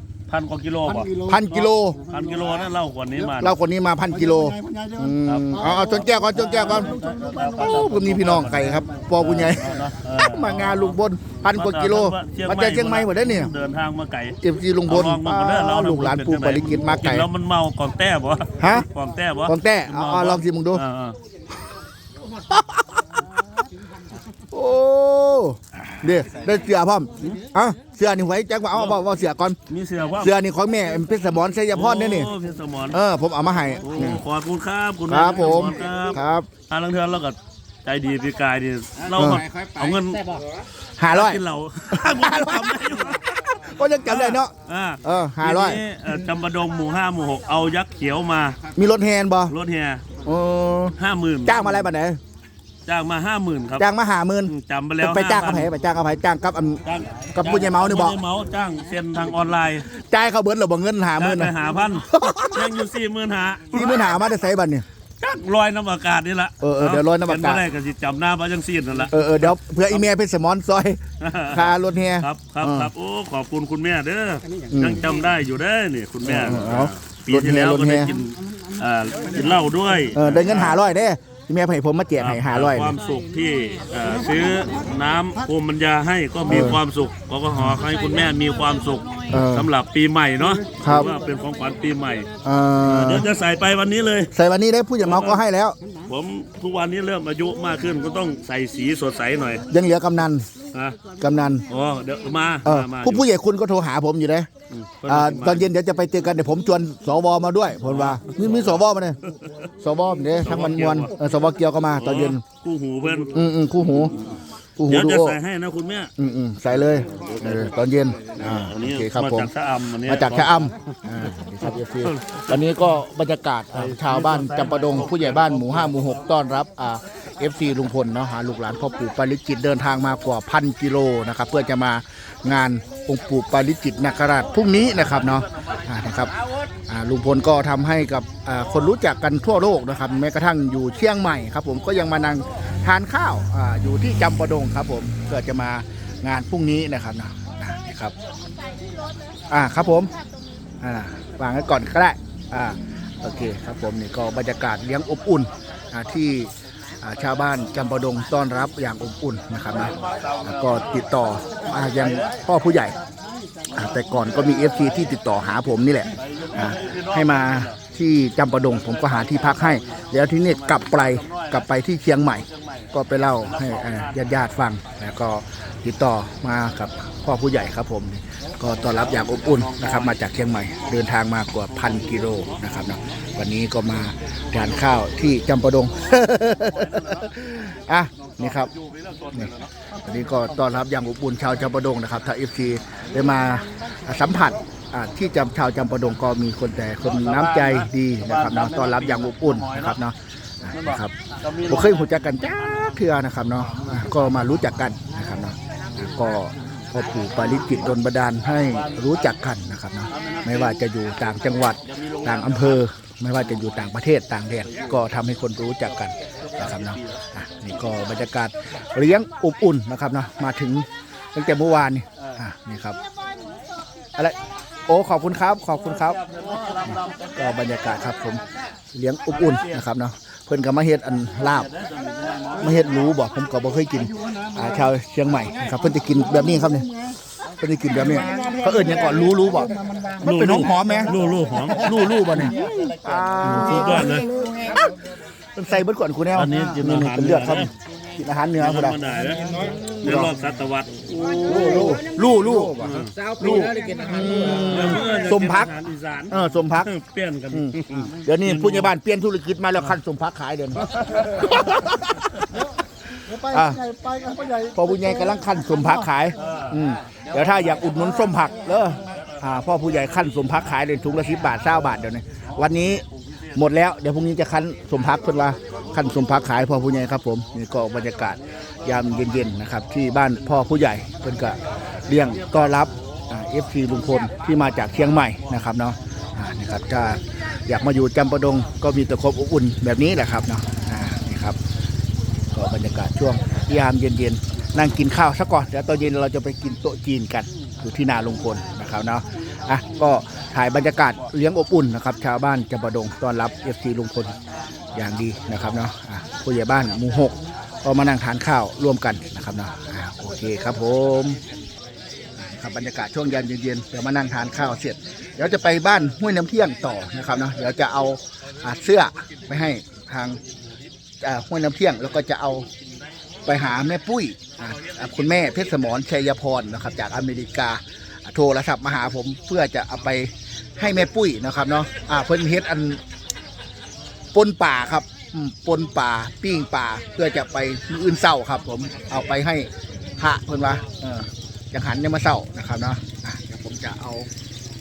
พันกว่ากิโลป่ะพันกิโล พันกิโลนั่นเหล่ากว่านี้มา เราคนนี้มาพันกิโลอืมเอาเอาจนแก้วก่อนจนแก้วก่อนโอ้ผมนี่พี่น้องไก่ครับปอบุญใหญ่มางานลุงพลพันกว่ากิโลมาจากเชียงใหม่หมดได้อเนี่ยเดินทางมาไก่เอฟซีลุงพลเอาลองมาก่อนเด้อเราลูกหลานปู่ปริกิตมาไก่แล้วมันเมากองแต้บ่ฮะกองแต้บ่กองแต้เอาเอาลองสิมึงดู เออเออโอ้เดี๋ยวได้เสือพร้อมเอะ เสือนี่ไว้แจ็คว่าเอาเอาเอาเสือก่อน มีเสือว่าเสือนี่ของแม่เพชรสมรชัยพรเนี่ยนี่ โอ้เพชรสมรเออผมเอามาให้โอ้นี่ขอบคุณครับคุณครับผม เพชสรคครับรับอ่าลังเทือนเราก็ใจดีพี่กายดีเราก็เอาเงินหาร้อยกินเหล้าก็ยังจำได้เนาะ อ่าเออห้าร้อย ทีนี้เอ่อจำปาดงหมู่ห้าหมู่หกเอายักษ์เขียวมามีรถแฮนบ่รถเฮียโอ้ห้าหมื่นจ้างมาอะไรบัดไหน จ้างมาห้าหมื่นครับจ้างมาหาหมื่นอืมจำไปแล้วไปจ้างกับ5,000ไผไปจ้างกับไผจ้างกับอัน จ้างกับผู้ใหญ่เมานี่บอก ผู้ใหญ่เมาจ้างเซ็นทางออนไลน์จ่ายเขาเบิดหรือบ่เงินหาหมื่นได้นะไปหาพันยังอยู่สี่หมื่นหาที่มื่นหามาได้ใส่บัดเนี่ยจักลอยน้ำอากาศนี่ละเออเออเดี๋ยวลอยน้ำอากาศเป็นบ่ได้ก็สิจำหน้าพระจังซีนนั่นละ เออเออเดี๋ยวเพื่ออีเมลเพชรสมอนซอยคารถแฮครับครับเออครับโอ้ขอบคุณคุณแม่เด้ออมยังจำได้อยู่เด้อนี่คุณแม่เออเอาปีที่แล้วรถก็แห่ได้กินอ่ากินเหล้าด้วยเออได้เงินหาร้อยเด้ อีเมลให้ผมมาแจกให้หาร้อย ความสุขที่เอ่อซื้อน้ำภูมิปัญญาให้ก็มีเออความสุขก็ขอให้คุณแม่มีความสุขเออสำหรับปีใหม่เนาะครับถือว่าเป็นของขวัญปีใหม่เออเดี๋ยวจะใส่ไปวันนี้เลย ใส่วันนี้ได้ผู้ใหญ่เมาก็ให้แล้ว ผมทุกวันนี้เริ่มอายุมากขึ้นก็ต้องใส่สีสดใสหน่อยยังเหลือกำนันนะกำนันอ๋อเดี๋ยวมาเออมาผู้ผู้ใหญ่คุณก็โทรหาผมอยู่เด้อืมอ่าตอนเย็นเดี๋ยวจะไปเจอกันเดี๋ยวผมชวนสวมาด้วยผมว่ามีมีสวมาเนี่ยสวเนี่ยทั้งมันมวลเออสวเกียวก็มาตอนเย็น คู่หูเพื่อนอืมอืมคู่หู คู่หูเดี๋ยวดูจะโอใส่ให้นะคุณแม่อืมอืมใส่เลยเออตอนเย็นอ่าอันโอนี้เคครับมาผมจากชะอำอันนี้มาจากแค่อ้ำอ่าครับเอฟซีวันนี้ก็บรรยากาศอ่าชาวบ้านจำปาดงผู้ใหญ่บ้านหมู่ห้าหมู่หกต้อนรับอ่าเอฟซีลุงพลเนาะหาลูกหลานพ่อปู่ปาริจิตเดินทางมากว่าพันกิโลนะครับเพื่อจะมางานองค์ปู่ปาริจิตนาคราชพรุ่งนี้นะครับเนาะอ่านะครับอ่าลุงพลก็ทำให้กับอ่าคนรู้จักกันทั่วโลกนะครับแม้กระทั่งอยู่เชียงใหม่ครับผมก็ยังมานั่ง ทานข้าวออยู่ที่จำปาดงครับผมเพื่อจะมางานพรุ่งนี้นะครับนะนะครับอ่าครับผมอ่าวางไว้ก่อนก็ได้อ่าโอเคครับผมนี่ก็บรรยากาศเลี้ยงอบอุ่นที่ชาวบ้านจำปาดงต้อนรับอย่างอบอุ่นนะครับนะแล้วก็ติดต่ออยังพ่อผู้ใหญ่แต่ก่อนก็มี FC ที่ติดต่อหาผมนี่แหละ ให้มาที่จำปาดงผมก็หาที่พักให้ แล้วที่นี่กลับไปกลับไปที่เชียงใหม่ ก็ไปเล่าให้ญาติญาติฟังแล้วก็ติดต่อมากับพ่อผู้ใหญ่ครับผมก็ต้อนรับอย่างอบอุ่นนะครับ มาจากเชียงใหม่ เดินทางมากว่าพันกิโลนะครับเนาะวันนี้ก็มาทานข้าวที่จำปาดงอะนี่ครับนี่วันนี้ก็ต้อนรับอย่างอบอุ่นชาวจำปาดงนะครับถ้าเอฟซีได้มาสัมผัสที่จำชาวจำปาดงก็มีคนแต่คนน้ำใจดีนะครับเนาะต้อนรับอย่างอบอุ่นนะครับเนาะ นะครับผมเคยหูจักกันจ้าเทือนะครับเนาะอะก็มารู้จักกันนะครับเนาะอะก็พ่อปู่ปาริจิตดลบันดาลให้รู้จักกันนะครับเนาะไม่ว่าจะอยู่ต่างจังหวัดต่างอำเภอ ไม่ว่าจะอยู่ต่างประเทศต่างแดนก็ทำให้คนรู้จักกันนะครับเนาะอะนี่ก็บรรยากาศเลี้ยงอบอุ่นนะครับเนาะมาถึงตั้งแต่เมื่อวานนี่อะนี่ครับอะไรโอ้ขอบคุณครับขอบคุณครับก็บรรยากาศครับผม เลี้ยงอบอุ่นนะครับเนาะเพื่อนก็มาเฮ็ดอันลาบมาเฮ็ดรู้บอกผมก็บ่เคยกินอ่าชาวเชียงใหม่นะครับเพื่อนจะกินแบบนี้ครับเนี่ยเพื่อนจะกินแบบนี้เขาเอิ้นหยังก่อนรู้รู้บอกมันเป็นน้องหอมไหมลูกลูกหอมรู้รู้บ่เนี่ยอ่าสุดยอดเลยเป็นใส่เบิดก่อนคุณแนวอันนี้กินอาหาร เป็นเลือดครับเหนือ กินอาหารเหนือธรคุณรดามดาเลยในรอบศตวรรษลู่ลู่ สาวปีแล้วได้กินอาหารด้วยสมพัก อาหารอีสานเออสมพัก เปลี่ยนกันอืม เดี๋ยวนี้ผู้ใหญ่บ้านเปลี่ยนธุรกิจมาแล้วคันสมพักขายเดี๋ยวนี้ไปอะ ใหญ่ไปกันไปใหญ่พ่อผู้ใหญ่กำลังขั้นสมพักขายอืมเดี๋ยวถ้าอยากอุดหนุนส้มผักเด้ออ่าพ่อผู้ใหญ่ขั้นสมพักขายเลยถุงละสิบบาทเศร้าบาทเดี๋ยวนี้ วันนี้หมดแล้วเดี๋ยวพรุ่งนี้จะขั้นสมพักเพิ่นว่า ขั้นสมพักขายพ่อผู้ใหญ่ครับผมนี่ก็บรรยากาศยามเย็นๆนะครับที่บ้านพ่อผู้ใหญ่เพิ่นก็เลี้ยงต้อนรับเอฟซีลุงพลที่มาจากเชียงใหม่นะครับเนาะนี่ครับถ้าอยากมาอยู่จำปาดงก็มีต่ความอบอุ่นแบบนี้แหละครับเนาะนี่ครับก็บรรยากาศช่วงยามเย็นๆนั่งกินข้าวซะก่อนเดี๋ยวตอนเย็นเราจะไปกินโต๊ะจีนกันอยู่ที่นาลุงพลนะครับเนาะอะก็ ถ่ายบรรยากาศเลี้ยงอบอุ่นนะครับ ชาวบ้านจำปาดงต้อนรับเอฟซีลุงพลอย่างดีนะครับเนาะะผู้ใหญ่บ้านหมู่หกก็มานั่งทานข้าวร่วมกันนะครับเนาะอะโอเคครับผมครับบรรยากาศช่วงเย็นเย็นเดี๋ยวมานั่งทานข้าวเสร็จเดี๋ยวจะไปบ้านห้วยน้ำเที่ยงต่อนะครับเนาะเดี๋ยวจะเอาอะเสื้อไปให้ทางห้วยน้ำเที่ยง แล้วก็จะเอาไปหาแม่ปุ้ยคุณแม่เพชรสมรชัยพรนะครับ จากอเมริกา โทรศัพท์มาหาผมเพื่อจะเอาไปให้แม่ปุ้ยนะครับเนาะอ่าเพิ่นเฮ็ดอันปนป่าครับปนป่าปิ้งป่าเพื่อจะไปมื้ออื่นเศร้าครับ ผมเอาไปให้พระเพิ่นว่าเออจังหันยังมาเศร้านะครับเนาะอะเดี๋ยวผมจะเอา